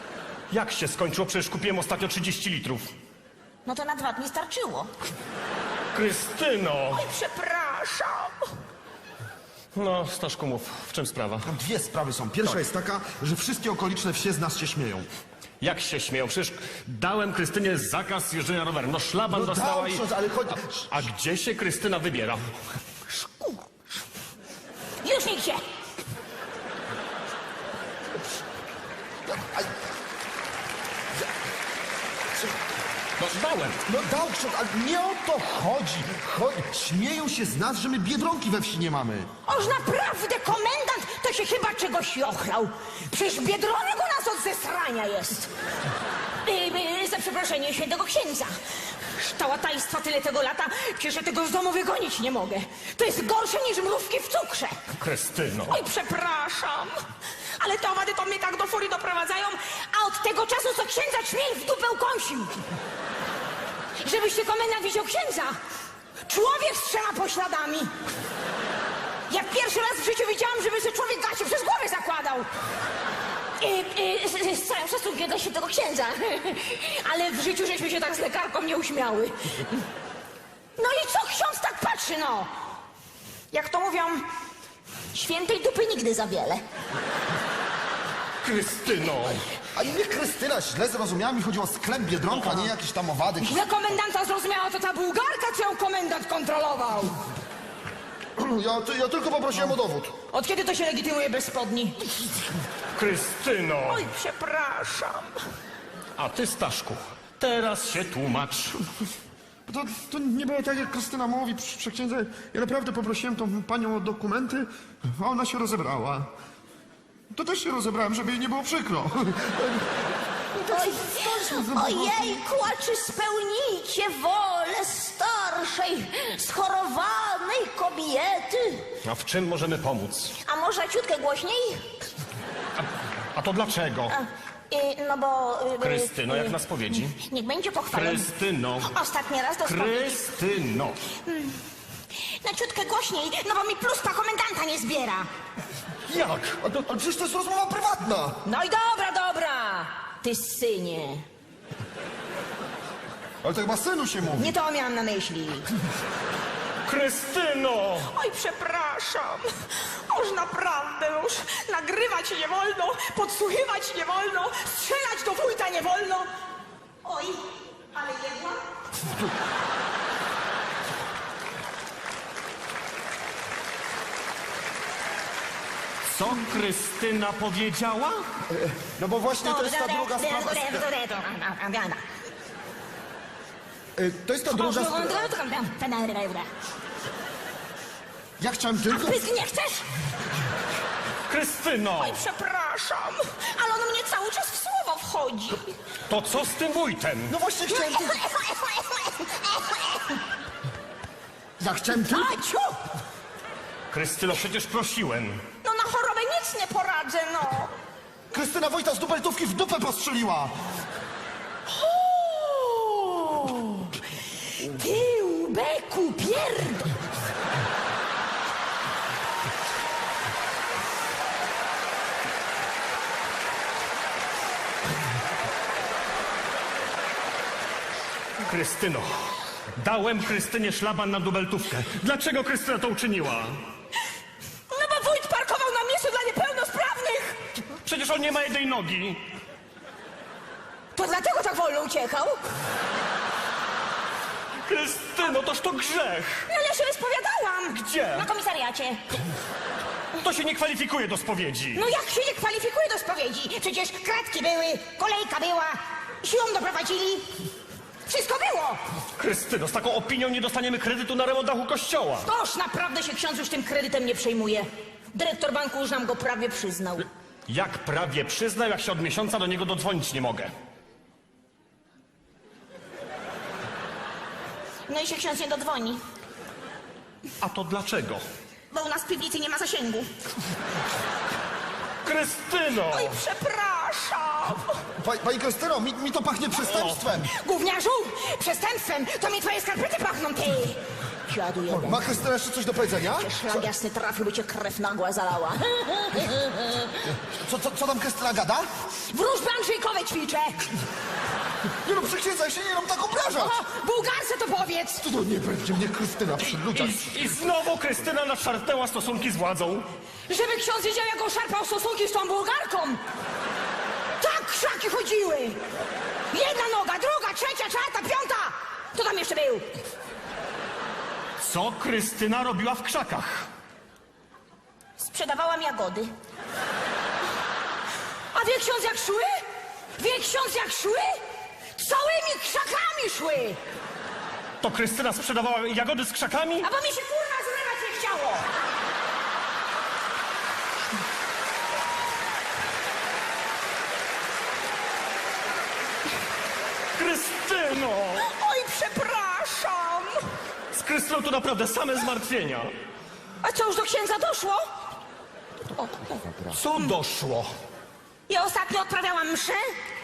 Jak się skończyło? Przecież kupiłem ostatnio 30 litrów. No to na dwa dni starczyło. Krystyno! Oj, przepraszam. No, Staszku, mów. W czym sprawa? Dwie sprawy są. Pierwsza jest taka, że wszystkie okoliczne wsie z nas się śmieją. Jak się śmieją? Przecież dałem Krystynie zakaz jeżdżenia rowerem. No szlaban No dostała dał i... ksiądz, ale chodzi... A gdzie się Krystyna wybiera? Już nikt się. No dałem. No dał ksiądz, ale nie o to chodzi. chodzi. Śmieją się z nas, że my Biedronki we wsi nie mamy. Oż naprawdę komendant to się chyba czegoś jochlał. Przecież biedronek u nas od zesrania jest. Yy, yy, za przeproszenie świętego księdza. Ształataństwa tyle tego lata, przecież ja tego z domu wygonić nie mogę. To jest gorsze niż mrówki w cukrze. Krystyno. Oj, przepraszam. Ale te owady to mnie tak do furii doprowadzają, a od tego czasu co księdza czmiel w dupę kąsił. Żebyście komendant widział księdza. Człowiek z trzema pośladami. Ja pierwszy raz w życiu widziałam, żeby sobie człowiek gacie przez głowę zakładał. I, i, z, całym szacunkiem dla świętego księdza. Ale w życiu żeśmy się tak z lekarką nie uśmiały. No i co ksiądz tak patrzy, no? Jak to mówią, świętej dupy nigdy za wiele. Krystyno. A nie Krystyna, źle zrozumiała, mi chodziło o sklep Biedronka, a nie jakieś tam owady. Źle komendanta zrozumiała, to ta bułgarka, co ją komendant kontrolował. Ja, ty- ja tylko poprosiłem o dowód. Od kiedy to się legitymuje bez spodni? Krystyno. Oj, przepraszam. A ty, Staszku, teraz się tłumacz. To, to nie było tak, jak Krystyna mówi przy przy księdze. Ja naprawdę poprosiłem tą panią o dokumenty, a ona się rozebrała. To też się rozebrałem, żeby jej nie było przykro. Oj, ojejku, a czy spełnijcie wolę starszej, schorowanej kobiety, A w czym możemy pomóc? A może ciutkę głośniej? A to dlaczego? A, y, no bo... y, y, Krystyno, jak y, na spowiedzi. Niech będzie pochwalony. Krystyno. Ostatni raz do spowiedzi. Krystyno. Na ciutkę głośniej, no bo mi pluska komendanta nie zbiera. Jak? A to, ale przecież to jest rozmowa prywatna. No i dobra, dobra. Ty synie. Ale to chyba synu się mówi. Nie to miałam na myśli. Krystyno! Oj, przepraszam. Już naprawdę już. Nagrywać nie wolno, podsłuchiwać nie wolno, strzelać do wójta nie wolno. Oj, ale jedła. Co Krystyna powiedziała? No bo właśnie to jest ta druga sprawa. Y, To jest ta druga sprawa. Ja chciałem tylko... Pysk nie chcesz? Krystyno! Oj, przepraszam, ale on mnie cały czas w słowo wchodzi. To co z tym wójtem? No właśnie chciałem tylko... Ja chciałem tylko... Krystyno, przecież prosiłem. Krystyna Wojta z dubeltówki w dupę postrzeliła. O! Ty łbeku pierd... Krystyno, dałem Krystynie szlaban na dubeltówkę. Dlaczego Krystyna to uczyniła? No bo wójt parkował na miejscu dla niepełnosprawnych. Przecież on nie ma jednej nogi. To dlatego tak wolno uciekał? Krystyno, toż to grzech. No ja się wyspowiadałam. Gdzie? Na komisariacie. To się nie kwalifikuje do spowiedzi. No jak się nie kwalifikuje do spowiedzi? Przecież kratki były, kolejka była, siłą doprowadzili. Wszystko było. Krystyno, z taką opinią nie dostaniemy kredytu na remont dachu kościoła. Toż naprawdę się ksiądz już tym kredytem nie przejmuje. Dyrektor banku już nam go prawie przyznał. Jak prawie przyznał, jak się od miesiąca do niego dodzwonić nie mogę. No i się ksiądz nie dodzwoni, A to dlaczego? bo u nas w piwnicy nie ma zasięgu. Krystyno! Oj, przepraszam. Pa, pani Krystyno, mi, mi to pachnie przestępstwem. Gówniarzu, przestępstwem, to mi twoje ty. Jeden. Ma Krystyna jeszcze coś do powiedzenia? Szlag jasny trafił, by cię krew nagła zalała. Co, co, co tam Krystyna gada? Wróżby Andrzejkowe ćwiczę. Nie no, przyksiędzaj się, nie no, tak obrażać. O, Bułgarce to powiedz. To nie będzie mnie Krystyna przy ludziach. I, I znowu Krystyna naszarpnęła stosunki z władzą. Żeby ksiądz wiedział, jak on szarpał stosunki z tą Bułgarką. Tak krzaki chodziły. Jedna noga, druga, trzecia, czwarta, piąta. Kto tam jeszcze był? Co Krystyna robiła w krzakach? Sprzedawałam jagody. A wie ksiądz jak szły? Wie ksiądz jak szły? Całymi krzakami szły. To Krystyna sprzedawała jagody z krzakami? A bo mi się kurwa zrywać nie chciało. Krystyno! Oj, przepraszam. Krystyną to naprawdę same zmartwienia. A co już do księdza doszło? Co doszło? Ja ostatnio odprawiałam mszę.